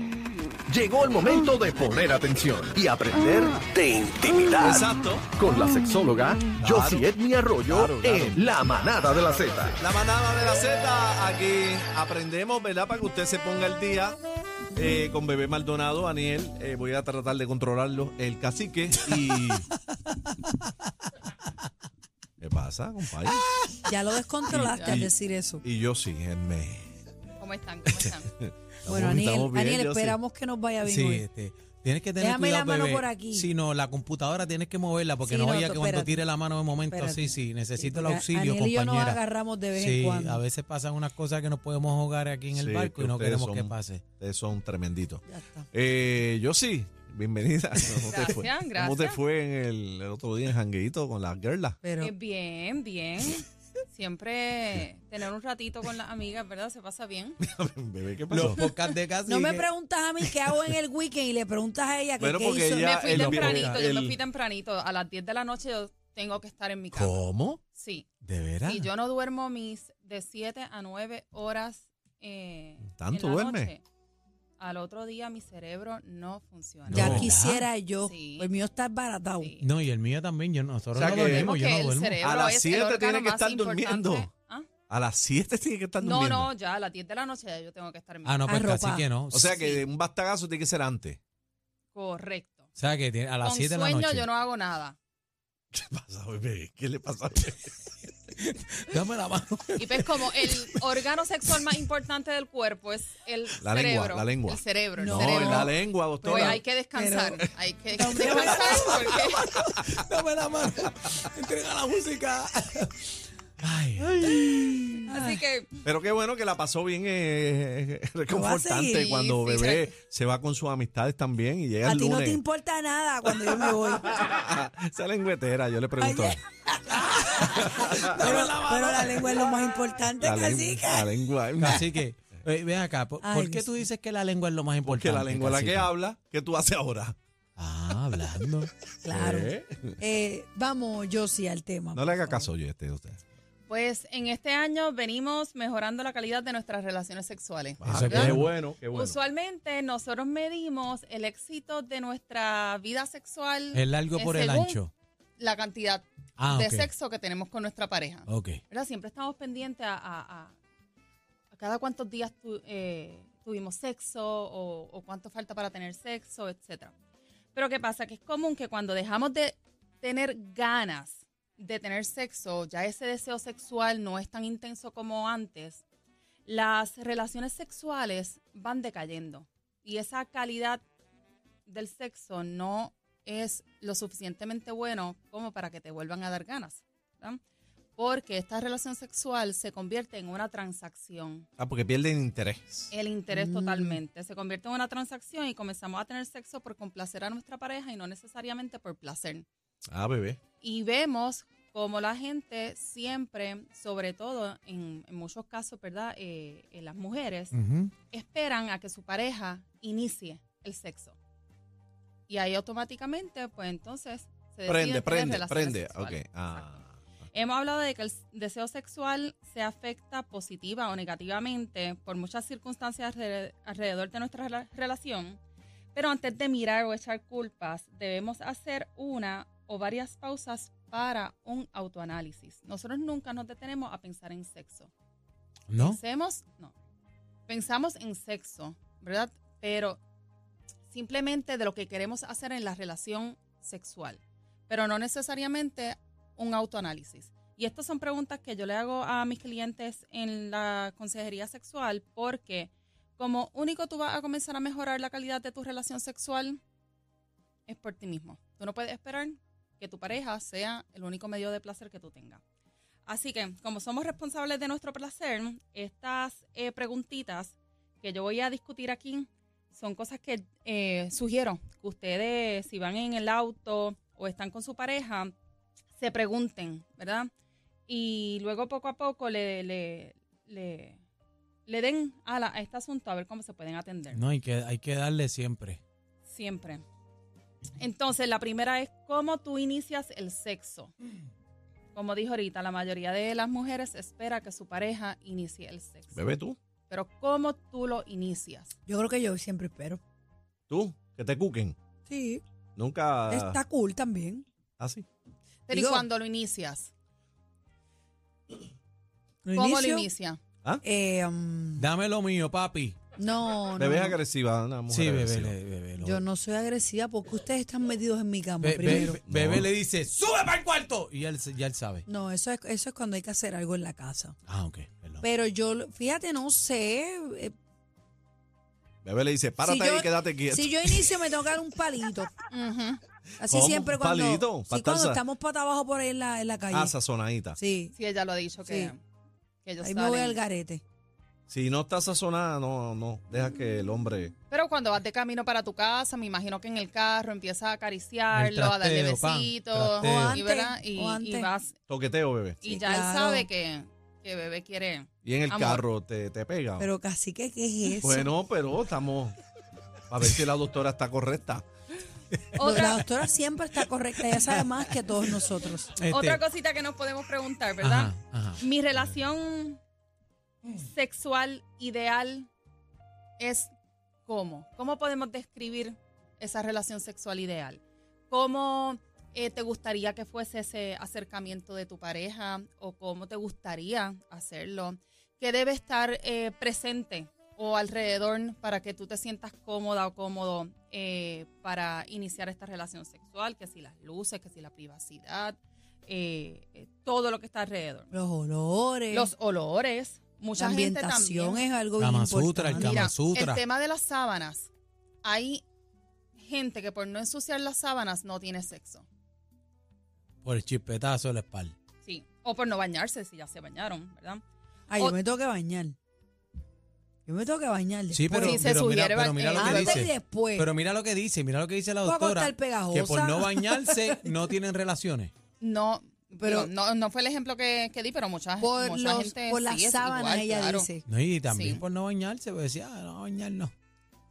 Llegó el momento de poner atención y aprender de intimidad. Exacto. Con la sexóloga Josie Edmi Arroyo Claro, claro. en La Manada de la Z. La manada de la Z, aquí aprendemos, ¿verdad? Para que usted se ponga el día eh, con Bebé Maldonado, Aniel. eh, voy a tratar de controlarlo, el cacique y... ¿Qué pasa, compadre? Ya lo descontrolaste al Y- decir eso. Y yo sí, en me. ¿Cómo están? ¿Cómo están? Bueno, bien, Aniel, estamos bien, Aniel, yo sí. esperamos que nos vaya bien Sí, hoy. este, tienes que tener Déjame cuidado, la mano bebé. por aquí. Sí, no, la computadora tienes que moverla porque Sí, no no, vaya tú que cuando espérate. tire la mano en un momento Espérate. así, sí, necesito el porque auxilio, Aniel y yo nos compañera. agarramos de vez en sí, cuando. a veces pasan unas cosas que no podemos jugar aquí en el Sí, barco que y no ustedes queremos son- que pase. Ustedes son tremenditos. Ya está. Eh, yo sí, bienvenida. ¿Cómo te fue? Gracias, ¿Cómo te gracias. fue en el, el otro día en jangueito con las girlas? Pero Eh, bien, bien. Siempre tener un ratito con las amigas, ¿verdad? Se pasa bien. Bebé, ¿qué pasó? Los podcasts de casi. no me preguntas a mí qué hago en el weekend y le preguntas a ella que Bueno, qué porque hizo. ella- me fui el- tempranito, yo el- me fui tempranito. A las 10 de la noche yo tengo que estar en mi casa. ¿Cómo? Sí. ¿De veras? Y yo no duermo mis de 7 a 9 horas eh, ¿Tanto en la duerme? noche. Al otro día mi cerebro no funciona. Ya No. quisiera yo. Sí. El mío está baratado. Sí. No, y el mío también, yo no, nosotros O sea no que- dormimos, yo Porque no el duermo. cerebro A las es el 7 tiene órgano que más estar importante. durmiendo. ¿Ah? A las 7 tiene que estar No, durmiendo. no, ya a las 10 de la noche ya yo tengo que estar en mi Ah, no, pues Arropa. casi que no. O sea que de un bastagazo tiene que ser antes. Correcto. O sea que tiene- a las Con 7 de la sueño noche. yo no hago nada. ¿Qué pasa, bebé? ¿Qué le pasa? Dame la mano. Y pues como el órgano sexual más importante del cuerpo es el La lengua, cerebro. la lengua. El cerebro, No, el cerebro. No, la lengua, doctora. Pues hay que descansar. Hay que Pero- descansar porque Dame la mano. Entrega la música. Ay. así que Pero qué bueno que la pasó bien. eh, Es reconfortante seguir, cuando sí, bebé se va con sus amistades también y llega A el ti no te lunes. importa nada cuando yo me voy. Esa lengüetera, yo le pregunto. pero, pero la lengua es lo más importante, La, así lengua, la que. lengua. Así que, eh, ven acá, ¿por, Ay, por qué Dios tú dices que la lengua es lo más importante? Porque la lengua es la que cacique? habla, ¿qué tú haces ahora? Ah, hablando. Claro. ¿Eh? Eh, vamos, yo sí al tema. No le haga por favor. caso yo este usted. pues en este año venimos mejorando la calidad de nuestras relaciones sexuales. Ah, qué qué ¿verdad? bueno, qué bueno. Usualmente nosotros medimos el éxito de nuestra vida sexual El largo por el Según- ancho. la cantidad Ah, de ok. sexo que tenemos con nuestra pareja. Ok. ¿verdad? Siempre estamos pendientes a, a- a- a cada cuántos días tu- eh, tuvimos sexo o, o cuánto falta para tener sexo, etcétera. Pero ¿qué pasa? Que es común que cuando dejamos de tener ganas de tener sexo, ya ese deseo sexual no es tan intenso como antes, las relaciones sexuales van decayendo y esa calidad del sexo no es lo suficientemente bueno como para que te vuelvan a dar ganas. ¿verdad? porque esta relación sexual se convierte en una transacción. Ah, porque pierden interés. El interés Mm. totalmente se convierte en una transacción y comenzamos a tener sexo por complacer a nuestra pareja y no necesariamente por placer. Ah, bebé. Y vemos como la gente siempre, sobre todo en, en muchos casos, ¿verdad? Eh, eh, las mujeres Mm. Ujú. esperan a que su pareja inicie el sexo. Y ahí automáticamente, pues entonces se deciden Prende, tener prende, relaciones prende. sexuales. Ok. Ah. Hemos hablado de que el s- deseo sexual se afecta positiva o negativamente por muchas circunstancias alre- alrededor de nuestra rela- relación, pero antes de mirar o echar culpas, debemos hacer una o varias pausas para un autoanálisis. Nosotros nunca nos detenemos a pensar en sexo. ¿No? Pensemos, no. Pensamos en sexo, ¿verdad? Pero simplemente de lo que queremos hacer en la relación sexual, pero no necesariamente un autoanálisis. Y estas son preguntas que yo le hago a mis clientes en la consejería sexual porque como único tú vas a comenzar a mejorar la calidad de tu relación sexual es por ti mismo. Tú no puedes esperar que tu pareja sea el único medio de placer que tú tengas. Así que, como somos responsables de nuestro placer, estas eh, preguntitas que yo voy a discutir aquí son cosas que eh, sugiero que ustedes, si van en el auto o están con su pareja, se pregunten, ¿verdad? Y luego poco a poco le, le, le, le den ala a este asunto a ver cómo se pueden atender. No, hay que, hay que darle siempre. Siempre. Entonces, la primera es cómo tú inicias el sexo. Como dije ahorita, la mayoría de las mujeres espera que su pareja inicie el sexo. Bebé tú. Pero cómo tú lo inicias. Yo creo que yo siempre espero. Tú, que te cuquen. Sí, Nunca. está cool también. Así. Pero ¿y Digo- cuando lo inicias? Lo ¿Cómo lo inicio, inicia? eh, um, Dame lo mío, papi. no, Bebé es no, agresiva, una mujer. Sí, bebé, agresiva. le- bebé. lo- yo no soy agresiva porque ustedes están metidos en mi cama Be- be- primero. be- bebé No. le dice, sube para el cuarto. Y él, se- ya él sabe. No, eso es, eso es cuando hay que hacer algo en la casa. Ah, ok. perdón. Pero yo, fíjate, no sé. eh, Bebé le dice, párate si yo- ahí y quédate quieto. Si yo inicio me tengo que dar un palito. Ujú. Así ¿Cómo? siempre ¿Un cuando, palito? sí, ¿Para cuando estar- estamos pata abajo por ahí en la, en la calle. Ah, sazonadita. sí, Sí, ella lo ha dicho que, Sí. que ellos ahí me voy salen. al garete. Si no está sazonada, no, no. Deja que el hombre. Pero cuando vas de camino para tu casa, me imagino que en el carro empiezas a acariciarlo, El a darle trasteo, pan, besitos. trasteo. y, O ¿verdad? antes, Y, o y antes. vas. Toqueteo, bebé. Y Sí, ya él claro. sabe que, que bebé quiere. Y en el Amor. carro te, te pega. Pero casi que, ¿qué es eso? bueno, pero estamos. A ver si la doctora está correcta. La Otra, doctora siempre está correcta, ella sabe más que todos nosotros. Este, otra cosita que nos podemos preguntar, ¿verdad? ajá, ajá. Mi relación sexual ideal es cómo. ¿Cómo podemos describir esa relación sexual ideal? ¿Cómo eh, te gustaría que fuese ese acercamiento de tu pareja o cómo te gustaría hacerlo? ¿Qué debe estar eh, presente o alrededor para que tú te sientas cómoda o cómodo eh, para iniciar esta relación sexual? Que si las luces, que si la privacidad, eh, eh, todo lo que está alrededor. Los olores, Los olores. la Mucha gente ambientación es también. algo bien Kama Sutra, el importante. Kama Mira, Sutra. el tema de las sábanas. Hay gente que por no ensuciar las sábanas no tiene sexo. Por el chispetazo de la espalda. Sí. O por no bañarse, si ya se bañaron, ¿verdad? Ay, yo o- me tengo que bañar. Yo me tengo que bañar. Sí, después. pero, Si se pero mira, sugiere Ah, pero mira lo que bacterias. Antes y dice. después. Pero mira lo que dice, mira lo que dice la Voy a doctora. cortar pegajosa. Que por no bañarse no tienen relaciones. No, Pero- pero no, no fue el ejemplo que, que di, pero mucha, por, mucha los- gente. por sí las es sábanas, igual, ella claro. dice. No, y también Sí. por no bañarse, pues decía, ah, no, bañarnos.